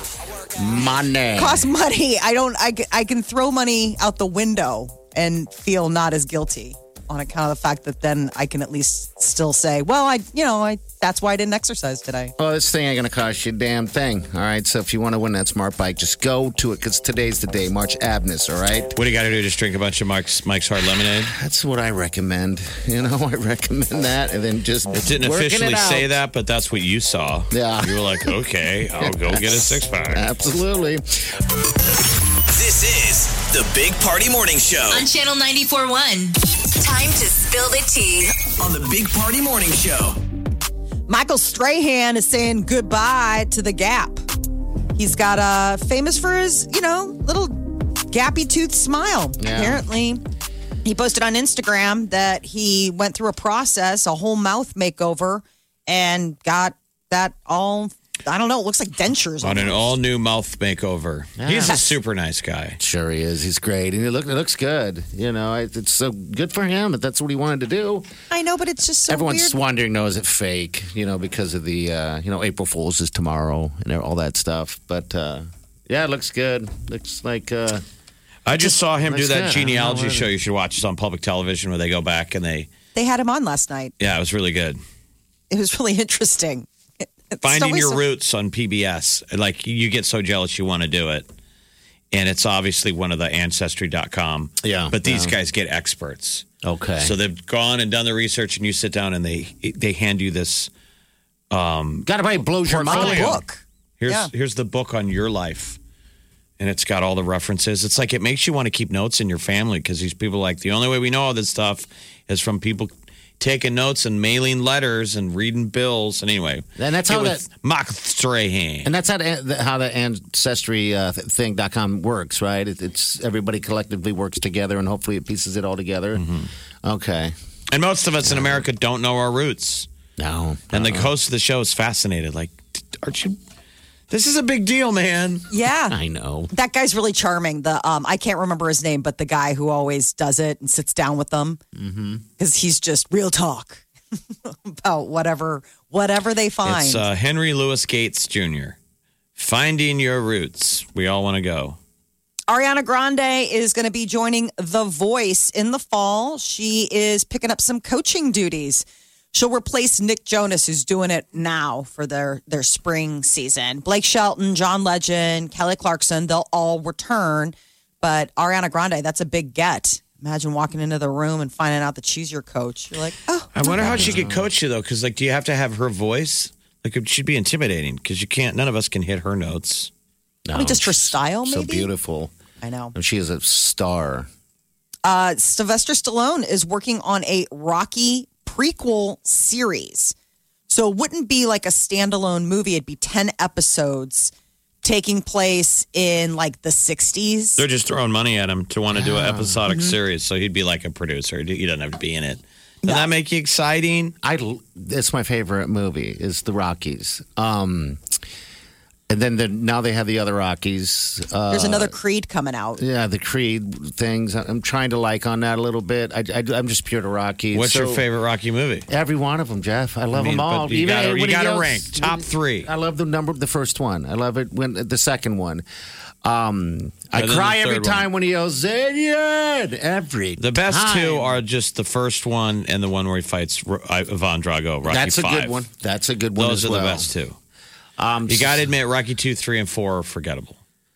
money. costs money. I don't. I, c- I can throw money out the window and feel not as guilty on account of the fact that then I can at least still say, well, I you know I that's why I didn't exercise today. Well, Oh, this thing ain't going to cost you a damn thing. All right. So if you want to win that smart bike, just go to it because today's the day, March Abness. All right. What do you got to do? Just drink a bunch of Mike's, Mike's Hard Lemonade? That's what I recommend. You know, I recommend that. And then just. It didn't working officially it out. say that, but that's what you saw. Yeah. You were like, okay, I'll go get a six pack. Absolutely. This is the Big Party Morning Show On Channel 94.1. Time to spill the tea. on the Big Party Morning Show. Michael Strahan is saying goodbye to the Gap. He's got uh, famous for his you know little gappy tooth smile. Yeah. Apparently. He posted on Instagram that he went through a process, a whole mouth makeover, and got that all. I don't know. It looks like dentures. On an all new mouth makeover. He's a super nice guy. Sure, he is. He's great. And he look, it looks good. You know, it- it's so good for him. If that's what he wanted to do. I know, but it's just so Everyone's weird. wondering, though, is it fake? You know, because of the, uh, you know, April Fool's is tomorrow and all that stuff. But uh, yeah, it looks good. Looks like. Uh, I just saw him do That's that good. I don't know genealogy whether- show you should watch. It's on public television where they go back and they, they had him on last night. yeah, it was really good. It was really interesting. It's finding always your so- roots on PBS. Like you get so jealous you want to do it. And it's obviously one of the ancestry.com. Yeah, But these guys get experts. okay. So they've gone and done the research and you sit down and they they hand you this Gotta probably blows your on mind. a book. here's Yeah. here's the book on your life. And it's got all the references. It's like it makes you want to keep notes in your family because these people are like the only way we know all this stuff is from people taking notes and mailing letters and reading bills. And anyway, And that's it how was Mark Strahan. And that's how the, how the ancestry uh, thing.com works, right? It, it's everybody collectively works together and hopefully it pieces it all together. Mm-hmm. Okay. And most of us in America don't know our roots. No. And the host of the show is fascinated. Like, aren't you? This is a big deal, man. Yeah. I know. That guy's really charming. The um, I can't remember his name, but the guy who always does it and sits down with them Mm-hmm. because he's just real talk about whatever whatever they find. It's uh, Henry Louis Gates Jr. Finding your roots. We all want to go. Ariana Grande is going to be joining The Voice in the fall. She is picking up some coaching duties. She'll replace Nick Jonas, who's doing it now for their, their spring season. Blake Shelton, John Legend, Kelly Clarkson, they'll all return. But Ariana Grande, that's a big get. Imagine walking into the room and finding out that she's your coach. You're like, oh, I wonder how she could coach you though, because like, do you have to have her voice? Like, she'd be intimidating because you can't. None of us can hit her notes. No. probably just her style, So maybe. beautiful. I know. And she is a star. Uh, Sylvester Stallone is working on a Rocky prequel series. So it wouldn't be like a standalone movie. It'd be 10 episodes taking place in like the 60s. They're just throwing money at him to want to do an episodic series, so he'd be like a producer. He doesn't have to be in it. Does that make you exciting? I l- it's my favorite movie is the Rockies. Um, and then the, now they have the other Rockies. Uh, There's another Creed coming out. yeah, the Creed things. I- I'm trying to like on that a little bit. I, am just pure to Rockies. What's your So- favorite Rocky movie? Every one of them, Jeff. I love I mean, them all. but you gotta- when you he gotta yells- rank top three. I love the number, the first one. I love it when the second one. Um, I And then cry the every third time when he yells Zayed. Every The best time. two are just the first one and the one where he fights Ro- I- Ivan Drago. Rocky That's a five. good one. That's a good one. as Those are the well. best two. Um, You got to admit, Rocky two, three, and four are forgettable.